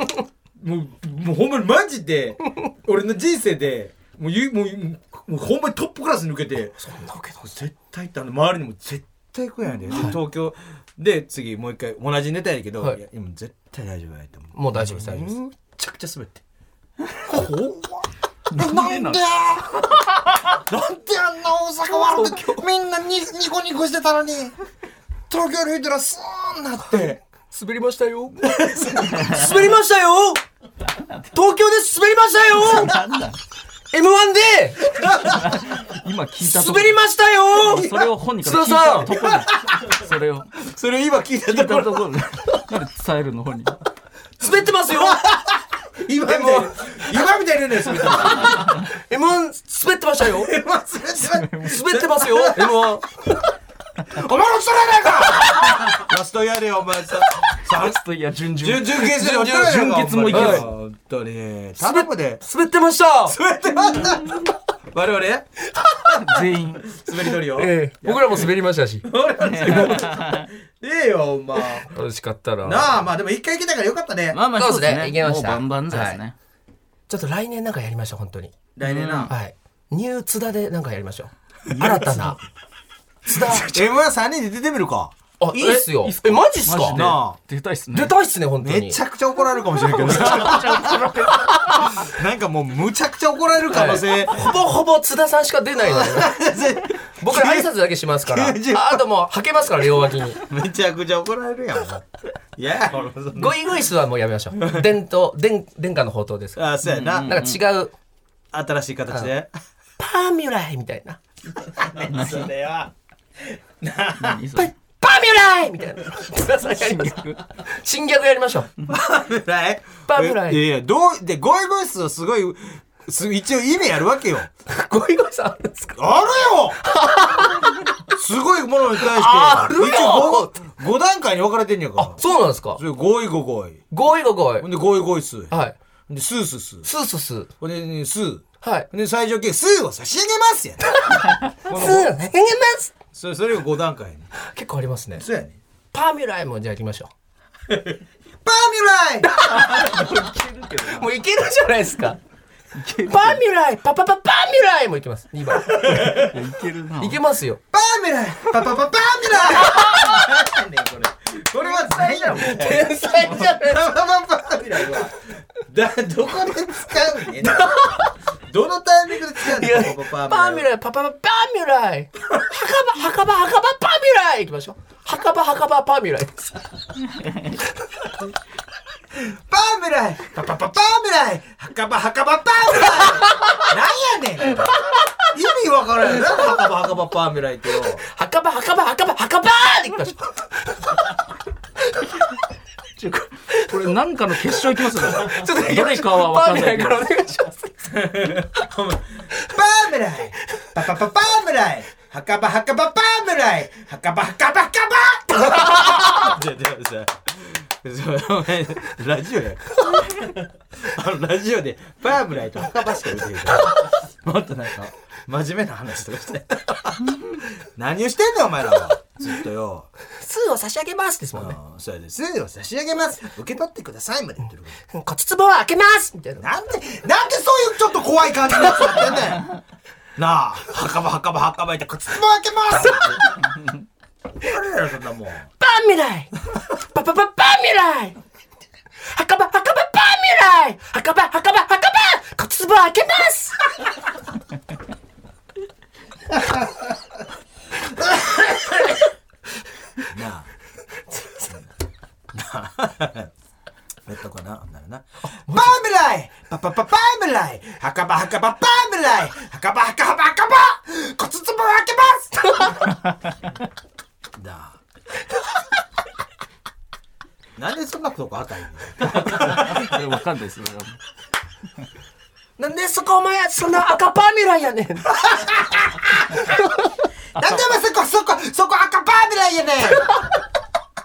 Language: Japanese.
もうもうほんまにマジで俺の人生でもうゆもうもうほんまにトップクラスに受けてそんなわけない絶対ってあの周りにも絶対来ないんだよ、で東京で次もう一回同じネタやけど、はいいや、いやもう絶対大丈夫やと思うもう大丈夫です大丈夫ですむちゃくちゃ滑って怖っなんでなんでなんであんな大阪笑ってみんなにニコニコしてたのに東京にいたらスーンなって滑りましたよ滑りましたよ東京で滑りましたよ m 1今聞いたでとこ滑りましたよそれを本人から津田さ聞んいたとこにそれをそれ今聞いた聞いとこたろところでなんで伝えるの本 人滑ってますよ今みたいに今みたいにね滑った m 1滑ってましたよ今滑ってない滑ってますよ m 1お前のそれやないかラストイヤーでお前さラストイヤー準々準準決でおったやないか準決もいけるお前本当に頼むで滑ってました滑ってました我々滑全員り取るよええ僕らも滑りましたし俺らも滑り取るええよお前楽しかったらなあまあでも一回行けたからよかったねまあまあそうそでうですねすねいけましたもうバンバンですはねちょっと来年なんかやりましょう本当に来年なはいニュー津田でなんかやりましょう新たな津田 M13 人で出てみるかあいいっすよえいいっすかえマジっすかマジでなあ出たいっすね出たいっすね本当にめちゃくちゃ怒られるかもしれないけどなんかもうむちゃくちゃ怒られる可能性、ほぼほぼ津田さんしか出ない ので僕ら挨拶だけします から90ああともうはけますから両脇にめちゃくちゃ怒られるやんもういやゴイゴイスはもうやめましょう伝統伝殿下の宝刀ですからあそうやな、なんか違う新しい形でパーミュライみたいなそれは何それパーミュライみたいな津田さんやりましょ う侵略やりましょうパブライパブライえいやいやどうでゴイゴイスをすごいす一応意味あるわけよゴイゴイスあるんですかあるよ すごいものに対してあるよ一応 5, 段階に分かれてんねやからそうなんですかそれゴイゴゴイゴイゴゴイほんでゴイゴイスはい。で、スースースー。スースースー。これね、スー。はい。で、最上級、スーを差し上げますやねこのスー、投げますそれ、それが5段階ね。結構ありますね。そうやね。パーミュライもじゃあ行きましょパーミュライう。もういけるじゃないですか。パーミュライパパパパーミュライも行きます。2番。 いやいけるな。行けますよ。パーミュライパパパパーミュライな んやねんこれ。これは何やろ天才じゃないパパパパーミュライは、だ、どこで使うねんどのタイミングで使ういやねんパパパパーーミミュュライライパパパパーミュライ墓場墓場墓場パーミュライ行きましょう。墓場墓場パーミュライです。パーミュライパパパパーミュライ墓場墓場パーミュライなんやねん意味わからんよな墓場墓場パーミュライってよ。墓場墓場墓場墓場で行きましょう。ちょこれなんかの決勝いきますよ。ちょっとどれかは分かんないけパーミど ュライからお願いします。パームライパパパパームライ墓場墓場パームライ墓場墓場墓場じゃじゃさそお前ラジオやあのラジオでパームライと墓場しか言うてるからもっとなんか真面目な話とかして何をしてんねんお前らはずっとよスーを差し上げますですもんね。うんそうやで数を差し上げます受け取ってくださいまで言ってるから骨壺を開けますみたいな。なんで、なんでそういうちょっと怖い感じのやつやってんねん。なあ、墓場墓場墓場行って靴も開けますって。怒られるよ、そんなもん。パーミュライパパパパーミュライ墓場墓場パーミュライ墓場墓場墓場骨壺を開けますなあ。なあ。やったかな、なるな。バームライパパパパームライ墓場墓場パームライ墓場墓場墓場骨つぼ開けますなあ。なんでそんなことこあったんや。いや分かんないです。それはなんでそこお前そんな赤パーミュライやねんなんでお前そこそこそこ赤パーミライやね